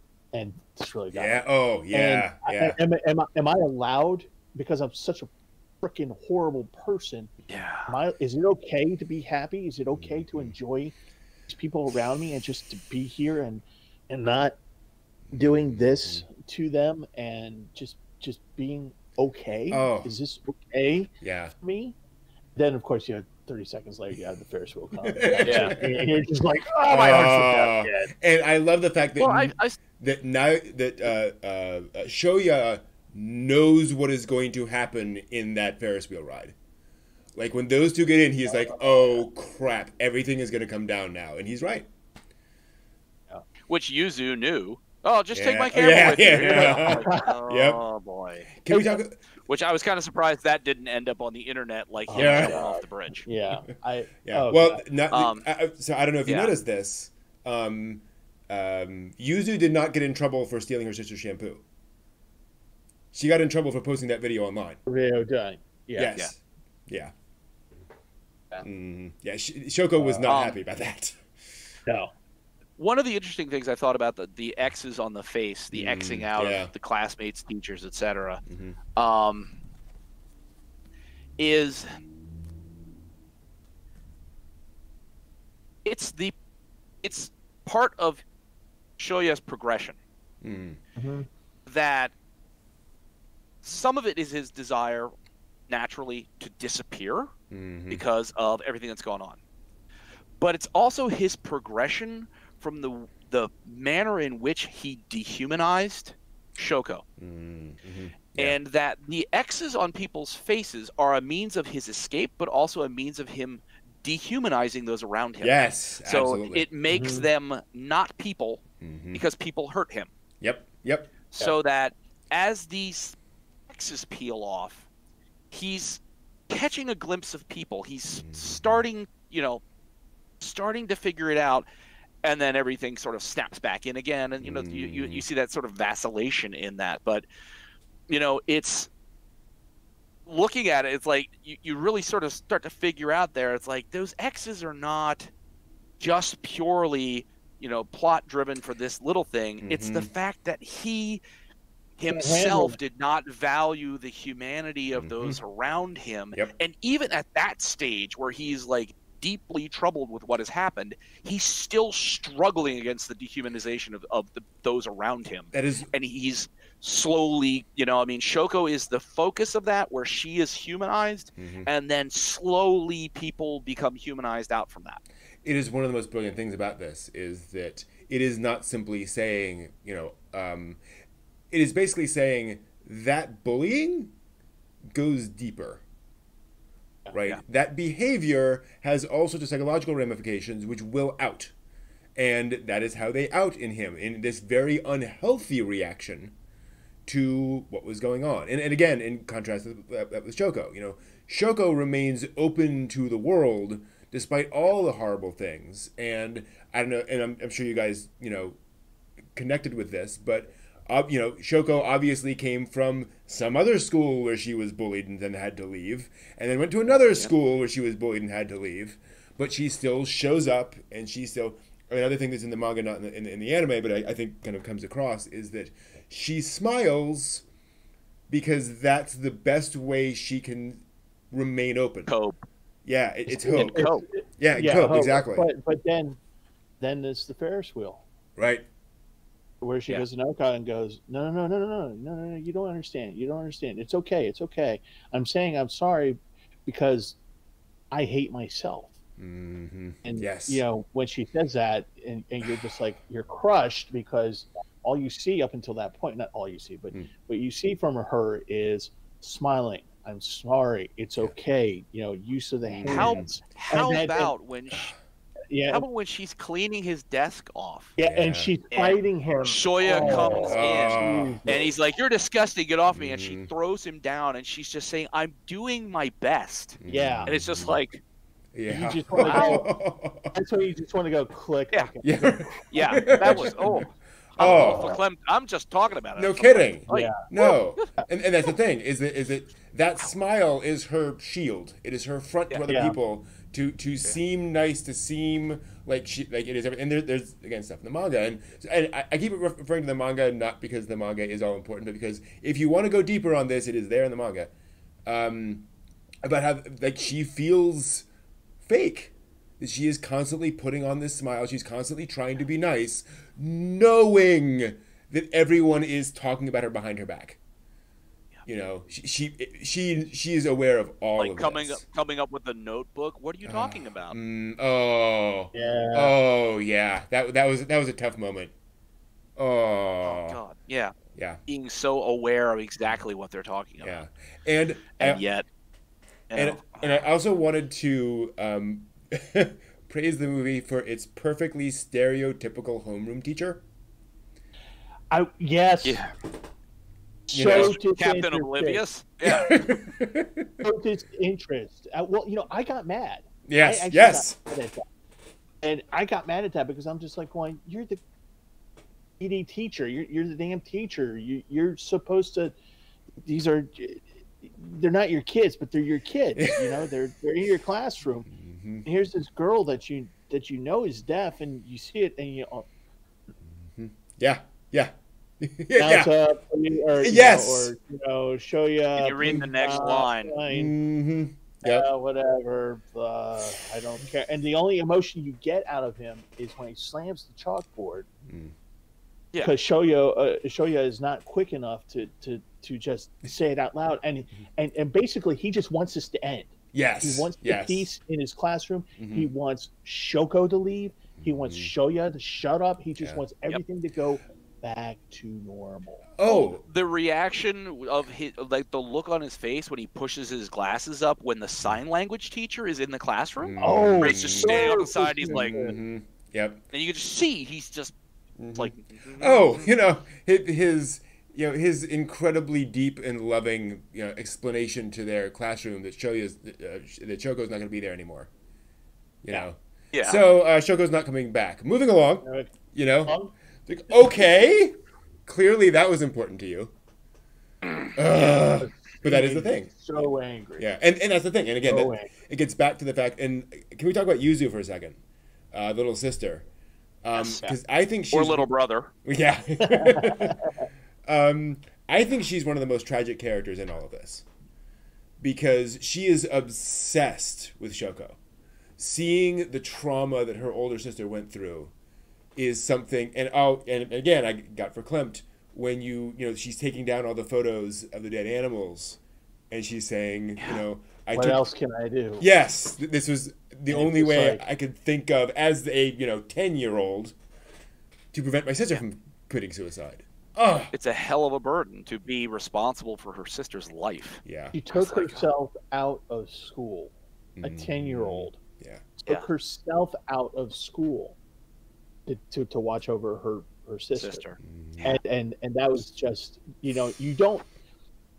and, it's really got me. yeah. Oh, yeah. And Yeah. I, am, am, I, am I allowed because I'm such a freaking horrible person? Yeah. I, is it okay to be happy? Is it okay to Mhm. enjoy these people around me and just to be here and and not doing this to them and just just being okay? Oh. Is this okay Yeah. for me? Then of course you know, 30 seconds later you have the Ferris wheel come. Yeah. and you're just like, oh my heart's Oh. And I love the fact that Well, I, I that now that uh, uh, uh, Shoya knows what is going to happen in that Ferris wheel ride. Like when those two get in, he's like, "Oh crap! Everything is going to come down now," and he's right. which Yuzu knew. Oh, just take my camera Yeah, with you. yeah, you know? yeah. Like, oh Yep. boy. Can we talk? Which I was kind of surprised that didn't end up on the internet like him Yeah. jumping off the bridge. Yeah. I Yeah. oh, well, not, Um, I, I- so I don't know if you yeah. noticed this. Um, um, Yuzu did not get in trouble for stealing her sister's shampoo. She got in trouble for posting that video online. video done. Yeah. Yes. Yeah. Yeah. Mhm. Yeah. Shoko was not Um, happy about that. No. One of the interesting things I thought about the the X's on the face, the Mm, Xing out yeah. of the classmates, teachers, etc. Mhm. Um, is it's the it's part of Shoya's progression Mm. Mhm. that some of it is his desire naturally to disappear Mhm. because of everything that's gone on. But it's also his progression from the the manner in which he dehumanized Shoko. Mhm. Mhm. Yeah. And that the X's on people's faces are a means of his escape, but also a means of him dehumanizing those around him. Yes, So absolutely. it makes Mhm. them not people Mhm. because people hurt him. Yep, yep. So that as these X's peel off, he's catching a glimpse of people. He's Mhm. starting, you know, starting to figure it out. And then everything sort of snaps back in again. And, you know, you, you, you Mhm. see that sort of vacillation in that. But, you know, it's looking at it, it's like you, you really sort of start to figure out there. It's like those X's are not just purely, you know, plot driven for this little thing. It's the Mhm. fact that he himself did not value the humanity of Mhm. those around him. Yep. And even at that stage where he's like deeply troubled with what has happened, he's still struggling against the dehumanization of, of the, those around him. That is And he's slowly, you know, I mean, Shoko is the focus of that, where she is humanized, mhm. and then slowly people become humanized out from that. it is one of the most brilliant things about this is that it is not simply saying, you know, um, it is basically saying that bullying goes deeper. Right? Yeah. That behavior has all sorts of psychological ramifications which will out. And that is how they out in him, in this very unhealthy reaction to what was going on. And, and again, in contrast with, uh, with Shoko, you know, Shoko remains open to the world despite all the horrible things. And I don't know, and I'm, I'm sure you guys, you know, connected with this, but uh, you know, Shoko obviously came from some other school where she was bullied and then had to leave, and then went to another school where she was bullied and had to leave. But she still shows up, and she still. Another thing that's in the manga, not in the, in the, in the anime, but I, I think kind of comes across is that she smiles because that's the best way she can remain open. Cope. Yeah, it, it's And hope. cope. Yeah, cope, hope. exactly. But but then then there's the Ferris wheel Right. Where she Yeah. goes to Naoka and goes, no, no, no, no, no, no, no, no, you don't understand. You don't understand. It's okay. It's okay. I'm saying I'm sorry because I hate myself. hmm And yes. you know when she says that, and, and you're just like you're crushed because all you see up until that point, not all you see, but Mm. what you see from her is smiling. I'm sorry. It's okay. You know, use of the How- hands. How then- about when she, Yeah, how about when she's cleaning his desk off? yeah, Yeah. and she's And fighting him. Shoya Oh, comes in Oh. and he's like, "You're disgusting. Get off me!" And she Mhm. throws him down, and she's just saying, "I'm doing my best." Yeah. And it's just like, yeah. You just wanna go- That's why you just want to go click. Yeah. okay. yeah. yeah, that was oh. I'm, Oh. verklempt, I'm just talking about it. No kidding. like, Yeah. No, and, and that's the thing is it is it that smile is her shield. It is her front to Yeah. other Yeah. people to to seem nice, to seem like she like it is. every- And there, there's again stuff in the manga, and and I, I keep referring to the manga not because the manga is all important, but because if you want to go deeper on this, it is there in the manga. Um, about how like she feels fake. That she is constantly putting on this smile. She's constantly trying to be nice, knowing that everyone is talking about her behind her back. You know, she she she, she is aware of all like of coming up, this. coming up with a notebook. What are you talking about? Mm, oh, Yeah. oh yeah. That that was that was a tough moment. Oh Oh, God, yeah, yeah, being so aware of exactly what they're talking about, yeah. And and I- yet, you and know, and I also wanted to um, praise the movie for its perfectly stereotypical homeroom teacher. I yes. yeah, You So know, Captain. Oblivious. Yeah, So disinterest. Uh, well, you know, I got mad. Yes, actually yes. got mad. And I got mad at that because I'm just like going, you're the ED teacher. You're, you're the damn teacher. You, you're supposed to. These are. They're not your kids, but they're your kids. You know, they're they're in your classroom. Mhm. Here's this girl that you that you know is deaf, and you see it, and you oh, Yeah, yeah, bounce yeah. up, or, you- Yes. know, or you know, show you. Can you read the next line? hmm Yep. uh, whatever. Uh, I don't care. And the only emotion you get out of him is when he slams the chalkboard. Mm. Yeah. Because Shoya, uh, Shoya is not quick enough to, to, to just say it out loud, and and and basically he just wants this to end. Yes. He wants the peace in his classroom. Mhm. He wants Shoko to leave. He wants Mhm. Shoya to shut up. He just Yeah. wants everything to go back to normal. Oh, the reaction of his like the look on his face when he pushes his glasses up when the sign language teacher is in the classroom Oh, Where he's just standing on the side he's like mm-hmm. Yep. and you can just see he's just Mhm. like Oh, you know, his, his you know his incredibly deep and loving you know explanation to their classroom that Shoya's uh, that Shoko's not going to be there anymore. You Yeah. know. yeah So uh, Shoko's not coming back. Moving along, you know. Um, Like, okay, clearly that was important to you. Ugh. but that is the thing. So angry. Yeah, and, and that's the thing. And again, So that, it gets back to the fact. And can we talk about Yuzu for a second? Uh, little sister. Because I think she's or little brother Yeah. um, I think she's one of the most tragic characters in all of this because she is obsessed with Shoko. Seeing the trauma that her older sister went through is something, and oh, and again, I got verklempt when you, you know, she's taking down all the photos of the dead animals, and she's saying, you know, I What took, else can I do? Yes, th- this was the And only it's way like- I could think of as a you know ten year old to prevent my sister from committing suicide. Oh, it's a hell of a burden to be responsible for her sister's life yeah, She took like- herself out of school. A Mm, ten-year-old Yeah, took Yeah. herself out of school to, to, to watch over her her sister. sister And, and and that was just you know you don't